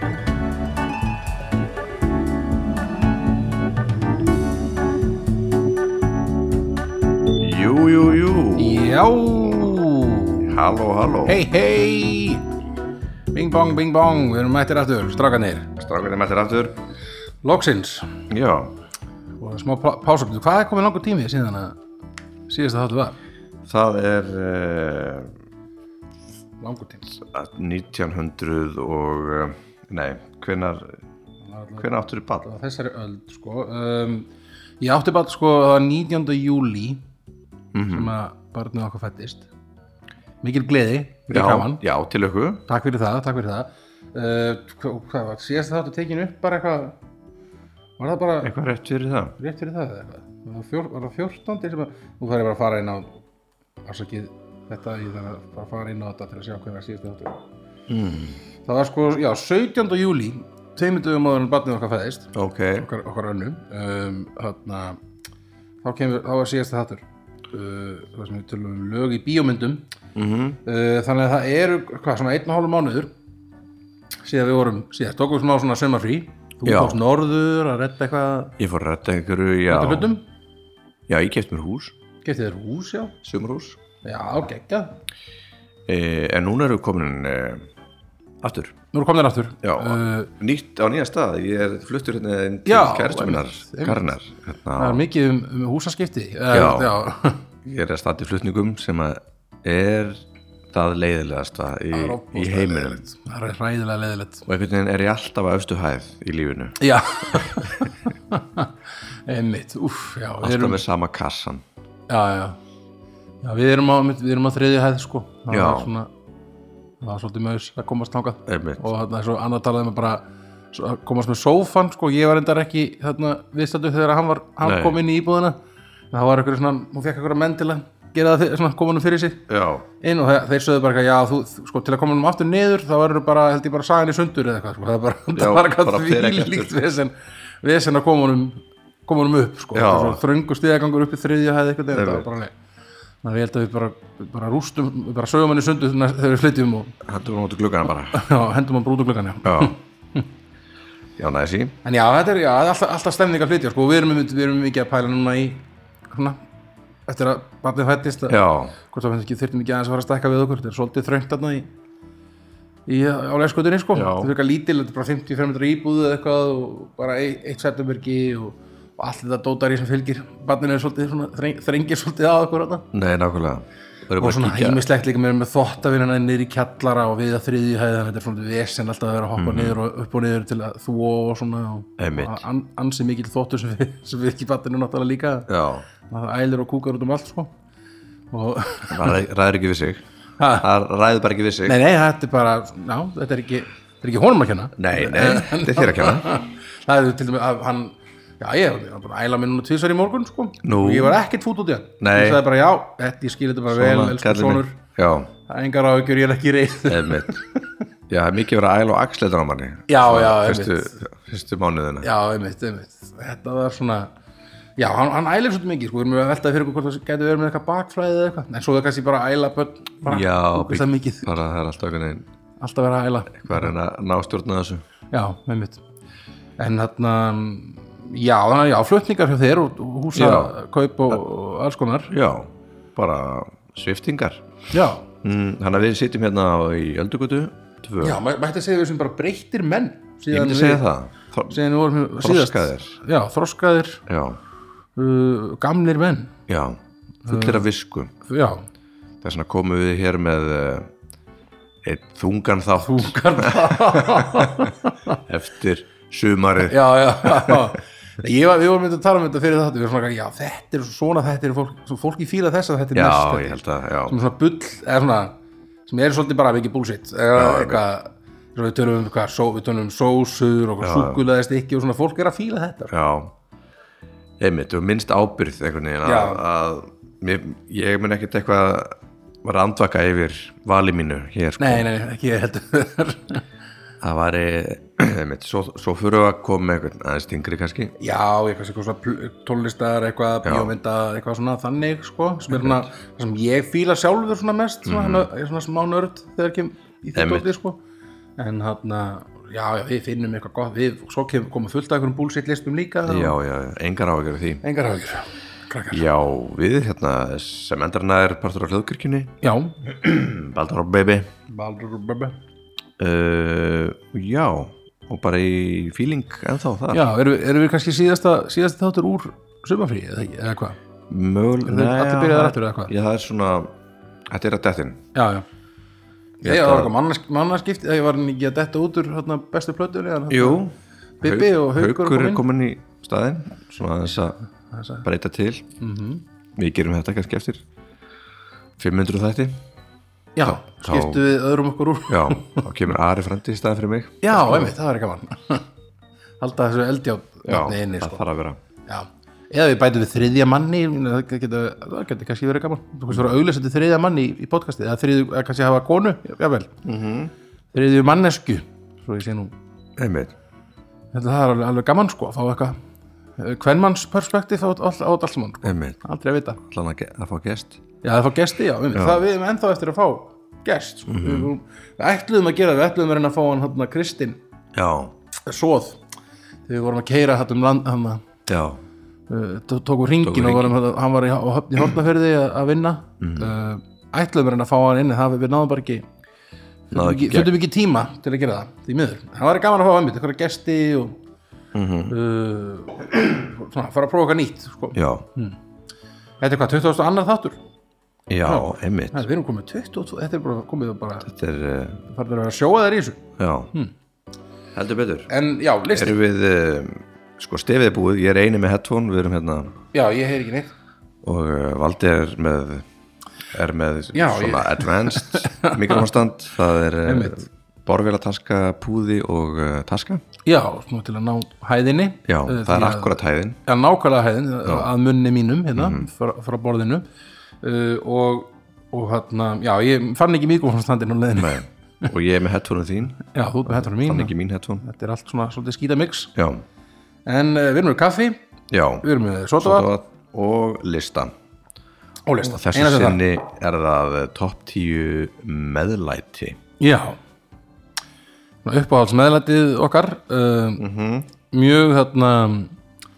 Já Halló, halló Hei, hei Bing bong, bing bong, við erum mættir aftur, strákanir Strákarnir mættir aftur Loksins Já, og smá pá- pásabundu Hvað er komið langur tími síðan að síðast að þáttu var? það er uh, Langur tími 1900 og uh, Nei, hvenar Hvenar áttur í ball? á þessari öld sko um, Ég átti bara sko það var 19. júli sem að barnið okkar fættist Mikil gleði, mikil gaman já, til ykkur Takk fyrir það, takk fyrir það uh, hva- Hvað var, síðast þáttu tekin upp bara eitthvað Var það bara Eitthvað rétt fyrir það rétt fyrir það eða eitthvað Var það fjór- var það 14 sem að nú þarf ég bara að fara inn á afsakið þetta ég þarf að bara að fara inn á þetta til að sjá hvað var síðast þáttur mm. Hmm. það var sko, já, 17. júli tveimur dögum áður en barnið okkar fæðist Ok, okkar, okkar önnu um, þarna, þá kemur þá var síðast þáttur uh, það sem við tölum um lög í bíómyndum Mhm. uh, þannig að það eru hvað, svona einn og hálf mánuður síðan við vorum, síðan tókum við smá svona sömafrí þú Já. tókst norður að redda eitthvað ég fór að rætta einhverju Já, hlutum já ég keft mér hús, Getið þér hús, já? sumurhús Já, geggjað. e, En núna eru komin e, Aftur Nú erum komin þér aftur. Já, Eh, nýtt á nýja stað Ég er fluttur hérna inn til Já, kæristuminnar einmitt, einmitt. Karnar hérna, það er mikið um, um húsaskipti. Eh, Já. já. Ég er að standa í flutningum sem að er það leiðilegasta í, í ofboðslega heiminum Það er hræðilega leðilegt. og einhvern veginn er ég alltaf að öfstu hæð í lífinu Já. Einmitt, úff, já. Við alltaf erum, með sama kassan já, já. Já, við erum á, við erum á þriðju hæð, sko. Það Já. var svona, það var svolítið mjög að komast þangað. Einmitt. Og þarna er svo annar talaði með bara svo- að komast með sófan, sko. Ég var endar ekki þarna viðstættu þegar hann, var, hann Nei. kom inn í íbúðina. En það var eitthvað svona, hún fekk eitthvað menn til að gera það fyrir- svona, koma hann fyrir sig. Já, inn og þe- þeir sögðu bara eitthvað, já, þú, þú- sko, til að koma um aftur niður þá verður bara, held ég bara, sagan í sundur eða eitthvað, sko, það er bara, Já, það var bara eitthvað fer því ekkert líkt upp. vesen, vesen að koma honum koma honum upp, sko, Já. Það var svo þröngu stiðagangur upp í þriðja hæði eitthvað, þetta Einmitt. var bara leið þannig að ég held að við bara, við bara rústum við bara sögum hann í sundur næst- þegar við flytjum og hættum við áttu gluggana bara já, hendum hann brútuglögan, já Já, já næsi en já, þetta er, já, það er alltaf, alltaf stemning að flytja, sko, og við erum, einmitt- við erum mikið að pæla núna í, svona eftir að barnið fættist að- Já, hvort það finnst ekki þurftum ekki aðeins að fara að stækka við okkur þetta er svolítið þröngt þarna í, í á leðskutinni sko Já. þetta er eitthvað lítil, þetta er bara 55 metra íbúð eða eitthvað og bara eitt, eitt settumverki og, og allt þetta dótar í sem fylgir barninu er svolítið svona, þreng, þrengir svolítið að okkur þarna nei nákvæmlega Það er og bara svona kíkja ímislegt líka með, með þottavinnana niður í kjallara og við að þriðju hæði þannig þetta er svona vesen alltaf að vera að hoppa niður og upp og niður til að þvó og svona og Mhm. Einmitt. að- an, ansi mikill þottur sem, við- sem við ekki barninu náttúrulega líka Já, það ælir og kúkar út um allt sko og það ræ- ræður ekki við sig Ha? Það ræður bara ekki við sig Nei, nei, þetta er bara, já, þetta er ekki, þetta er ekki honum að kenna. Nei, nei, þetta er þér að kenna Það er til dæmis að hann, já, ég var bara að æla mér núna tvisar í morgun, sko. Nú. Og ég var ekkert fút út í hann. Nei. Ég sagði bara, já, þetta, ég skil þetta bara Svona, vel, elsku kallinn minn. sonur. Já, Það er engar áhyggjur, ég er ekki reyð. einmitt Já, það er mikið verið að æla og axleita á manni Já, já, Fyrstu, fyrstu mánuðina já, einmitt, einmitt. Þetta var svona, já, hann, hann ælir svolítið mikið, sko. Við erum að velta fyrir okkur hvort það getur verið með eitthvað bakflæðið eða eitthvað. En svo er kannski bara að æla börn, bara, Já, ógeðslega mikið. bara það er alltaf einhvern veginn Alltaf vera að æla. hvað er að ná stjórna þessu Já, með mitt En þarna, já, þannig að já, flutningar hjá þér og og húsakaup og og alls konar já, bara sviftingar Já, mm, þannig að við sitjum hérna á- í Öldugutu tvö, já mæ- mætti að segja við sem bara breyttir menn ég myndi segja það Þor- Síðan við vorum Þroskaðir. síðast Já, þroskaðir, já, uh, gamlir menn já, fullir af visku Já, þess vegna komum við hér með eh, einn þungan þátt þungar eftir sumarið Já, já, já Ég var, við vorum myndið að tala um þetta fyrir þetta Við vorum svona, já, þetta er svona, þetta er fólk svo Fólki fíla þess að þetta er já, mest þetta er- ég held að já, sem er svona bull eða svona, sem er svolítið bara mikið bullshit eða eitthvað eins og við tölum um hvað, só, við tölum um sósur og súkuleðist ekki og svona fólk er að fíla þetta já einmitt, og minnst ábyrð einhvern veginn að, Já. að mér, ég mun ekkert eitthvað var andvaka yfir vali mínu hér sko nei, nei, nei, ekki ég heldur Það var, eh, einmitt, svo, svo fyrir við að koma með einhvern aðeins tingri kannski. já, eitthvað, eitthvað svona pl- tónlistar eitthvað, bíómynda, eitthvað svona þannig sko, sem er svona, það sem ég fíla sjálfur svona mest, svona, mm. er svona smá nörd þegar kem í Einmitt. þittóti sko en hann já, já, við finnum eitthvað gott, við, svo kem, komum fullt af einhverjum bullshit listum líka Já, já, engar á að gera því. engar hafður krakkar Já, við hérna sem endarna er partur á hljóðkirkjunni Já, Baldur Baby Baldur og Böbbe uh, Já, og bara í feeling ennþá það Já, erum við, erum við kannski síðasta, síðasta þáttur úr sumafríi eða, ekki, eða hvað? Mögul... Eru þeir allir byrjaðir aftur eða hvað? Já, það er svona, þetta er að dettin Já, já Ég Ég held var að- eitthvað mannask- mannaskipt eða ég var hann ekki að detta út úr hérna, bestu plötunni eða Jú, Bibbi og Haukur er Haukur er kominn. komin í staðinn svona þess að Þessa. breyta til Mhm. Við gerum þetta kannski eftir 500 þætti Já, þá- skiptu við öðrum okkur úr Já, þá kemur Ari Frandi í staðin fyrir mig Já, einmitt, það verður gaman Halda þessu Já, eldjátt inni það sko. þarf að vera Já, eða við bætum við þriðja manni ég meina, það getur, það getur kannski verið gaman þú kannski vera auglesandi þriðja manni í, í podcasti eða þriðju, eða kannski hafa konu, jável mm -hmm. þriðju mannesku svo ég sé nú, Einmitt þetta það er alveg, alveg gaman sko að fá eitthvað kvenmannsperspektif á, á, á allt saman, sko. Einmitt, aldrei að vita allan að, ge- að fá gest Já, það fá gesti, já, já. það við erum ennþá eftir að fá gest sko. mm -hmm. við ætluðum að gera, það, við ætluðum að reyna að fá hann hann Kristinn Já, Svoð þegar við vorum að keira hann um land hann að já, uh, tó- tókum ringin og varum, hann var í, á höfn í hortnaferði að, að vinna uh, ætluðum við að fá hann inni það við, við náðum bara ekki Náðu ekki gegn. fyrir mikið tíma til að gera það því miður, það var gaman að fá einmitt einhverja gesti og uh, svona, fara að prófa eitthvað nýtt sko. Mhm. já, þetta er hvað, 20. annar þáttur já, einmitt Nei, við erum komið 22, þetta er bara komið og bara Þetta er, eh, farið að sjóa þær í þessu já Hm. Heldur betur en já, listi, Erum við, eh, sko stefið er búið, ég er eini með headphone, við erum hérna já, ég heyr ekki neitt og eh, Valdi er með er með Já, svona advanced mikrofonstand, það er eh, Einmitt. borfélataska, púði og uh, taska, já, svona til að ná hæðinni já, Uh, það er því að- akkurat hæðin Já, nákvæmlega hæðin eh, að munni mínum hérna, Mhm. frá, frá borðinu uh, og, og hérna, já, ég fann ekki mikrofónstandinn á leiðinu. Nei. og ég er með headphone þín, Já, þú ert með hættur mín. ekki mín headphone Þetta er allt svona svolítið skítamix. já, En uh, við erum með kaffi, já, við erum með sotavatn Sódavatn og lista og lista. Þessu Eina sem það. sinni er það eh, top 10 meðlæti Já. Uppáhalds meðlætið okkar, uh, Mhm. mjög þarna